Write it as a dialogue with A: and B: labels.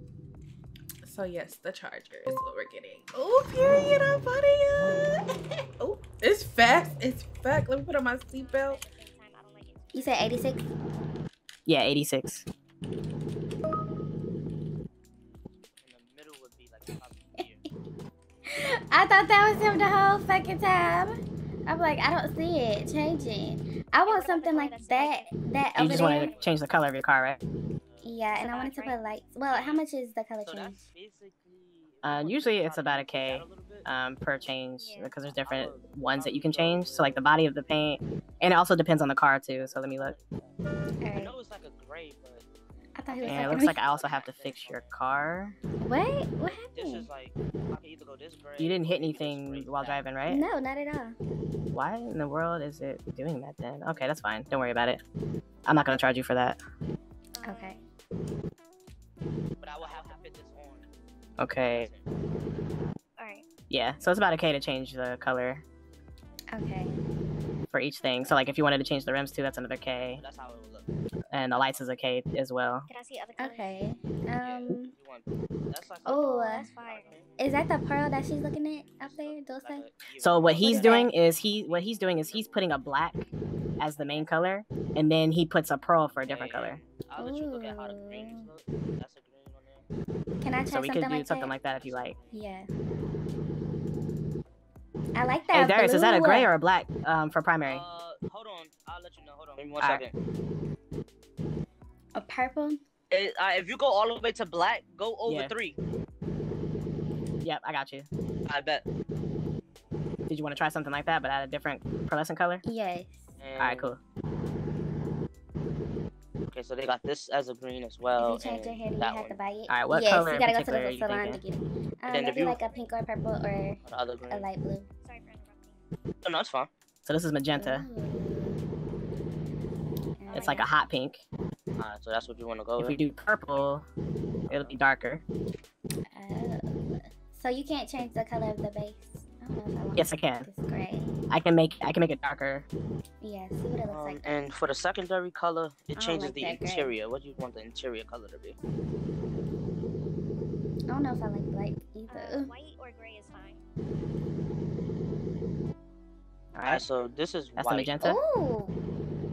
A: So yes, the charger is what we're getting. Oh, period, I'm funny. oh, it's fast. It's fast. Let me put on my seatbelt.
B: You said 86?
C: Yeah, 86.
B: I thought that was him the whole fucking time. I'm like, I don't see it changing. I want something like that. That
C: You just
B: there.
C: wanted to change the color of your car, right?
B: Yeah, and I wanted to put lights. Well, how much is the color change?
C: Uh, usually it's about a K um, per change because there's different ones that you can change. So like the body of the paint, and it also depends on the car too. So let me look.
B: Alright.
D: know it's like a gray, but
B: I thought he was
C: And it looks
B: me.
C: like I also have to fix your car.
B: What? What
D: this
B: happened?
D: is like I can either go this gray.
C: You didn't hit anything while driving, right?
B: No, not at all.
C: Why in the world is it doing that then? Okay, that's fine. Don't worry about it. I'm not gonna charge you for that.
B: Okay.
D: But I will have to fit this on.
C: Okay.
E: Alright.
C: Yeah, so it's about a K to change the color
B: Okay.
C: for each thing. So like if you wanted to change the rims too, that's another K,
D: That's how it will look.
C: And the lights is a K as well.
E: Can I see other colors?
B: Okay. Um.
D: You want that's like
B: Oh,
E: That's
B: is that the pearl that she's looking at up there, Dulce?
C: So what he's doing is he what he's doing is he's putting a black as the main color, and then he puts a pearl for a different color.
D: I'll let you look at how the greens look. That's a green on there.
B: Can I try
C: So we
B: something
C: could do
B: like
C: something
B: that?
C: like that if you like.
B: Yeah. I like that.
C: Hey Darius, is that a gray or a black um, for primary?
D: Uh, hold on. I'll let you know. Hold on. Give me one
C: Alright.
D: second.
B: A purple?
D: It, uh, if you go all the way to black, go over
C: Yeah.
D: three.
C: Yep, I got you.
D: I bet.
C: Did you want to try something like that, but add a different pearlescent color?
B: Yes.
D: And,
C: All right, cool.
D: Okay, so they got this as a green as well.
B: If
D: well.
B: you change your hair, you
D: that
B: have to buy it.
C: Alright, what
B: yes,
C: color
B: you gotta go to the salon to get it. Um,
D: then if
B: maybe
D: you-
B: like a pink or purple or
D: The other green.
B: a light blue.
E: Sorry for interrupting.
D: Oh, no, it's fine.
C: So this is magenta. It's like a hot pink.
D: Alright, so that's what you want to go
C: If
D: with.
C: we do purple, it'll be darker.
B: Oh. So you can't change the color of the base. I don't know if I want
C: Yes, I can.
B: this gray.
C: I can make I can make it darker.
B: Yeah, see what it looks
D: Um,
B: like.
D: and for the secondary color, it changes
B: like
D: the
B: that gray.
D: interior. What do you want the interior color to be?
B: I don't know if I like black
E: Uh,
B: either.
E: white or gray is fine.
D: Alright, so this is
C: That's the
D: white.
C: magenta.
B: Ooh.